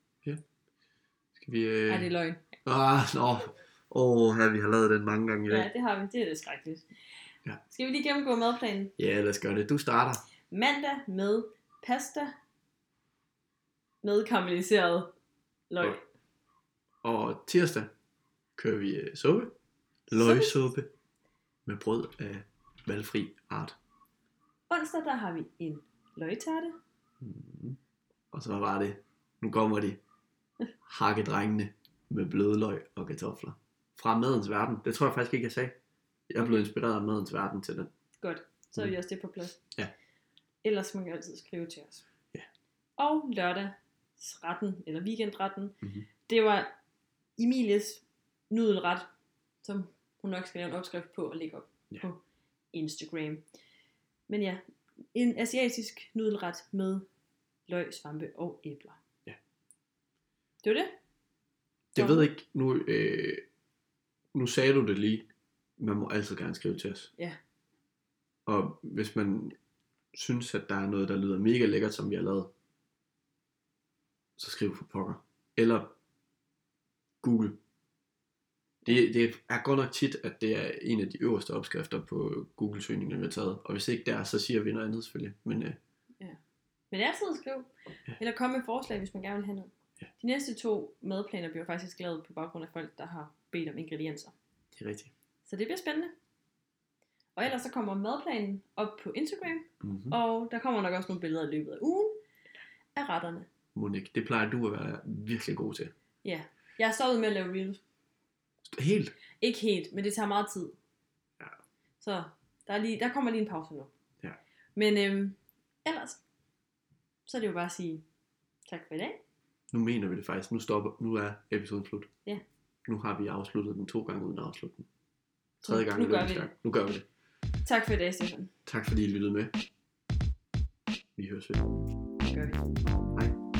Ja. Skal vi... Øh... Nej, det er løgn. Ah, nå. Åh, oh, her, vi har lavet den mange gange i dag. Ja, det har vi. Det er det skrækkeligt. Ja. Skal vi lige gennemgå madplanen? Ja, lad os gøre det. Du starter. Mandag med pasta med karamelliseret løg. Og tirsdag kører vi øh, suppe. Løgsuppe. Med brød af valgfri art. Onsdag der har vi en løgtærte. Mm. Og så var det, nu kommer de, hakkedrengene med bløde løg og kartofler. Fra madens verden. Det tror jeg faktisk ikke, jeg sagde. Jeg blev inspireret af madens verden til den. Godt. Så er vi Mm. også det på plads. Ja. Ellers må jo altid skrive til os. Ja. Og lørdagsretten, eller weekendretten, Mhm. det var Emilies nudelret, som hun nok skal lave en opskrift på og lægge op Ja. på Instagram. Men ja, en asiatisk nudelret med løg, svampe og æbler. Ja. Det var det. Jeg ved ikke, nu, øh, nu sagde du det lige, man må altid gerne skrive til os. Ja. Og hvis man synes, at der er noget, der lyder mega lækkert, som vi har lavet, så skriv for pokker. Eller Google. Det, det er godt nok tit, at det er en af de øverste opskrifter på Google-søgninger, vi har taget. Og hvis ikke der, så siger vi noget andet selvfølgelig. Men øh, Men det er altid at skrive. Ja. Eller komme med forslag, hvis man gerne vil have noget. De næste to madplaner bliver faktisk lavet på baggrund af folk, der har bedt om ingredienser. det er rigtigt. Så det bliver spændende. Og ellers så kommer madplanen op på Instagram, Mm-hmm. og der kommer nok også nogle billeder i løbet af ugen af retterne. Monique, det plejer du at være virkelig god til. Ja, jeg er stoppet med at lave reels. Helt. Ikke helt, men det tager meget tid. Ja. Så der, er lige, der kommer lige en pause nu. Ja. Men øhm, ellers, så er det jo bare at sige tak for i dag. Nu mener vi det faktisk. Nu stopper, nu er episoden slut. Ja. Nu har vi afsluttet den to gange uden at afslutte den. Tredje Nu- gang nu er gør vi gang. Nu gør vi det. Tak for i dag, Stefan. Tak fordi I lyttede med. Vi høres ved. Det gør vi. Hej.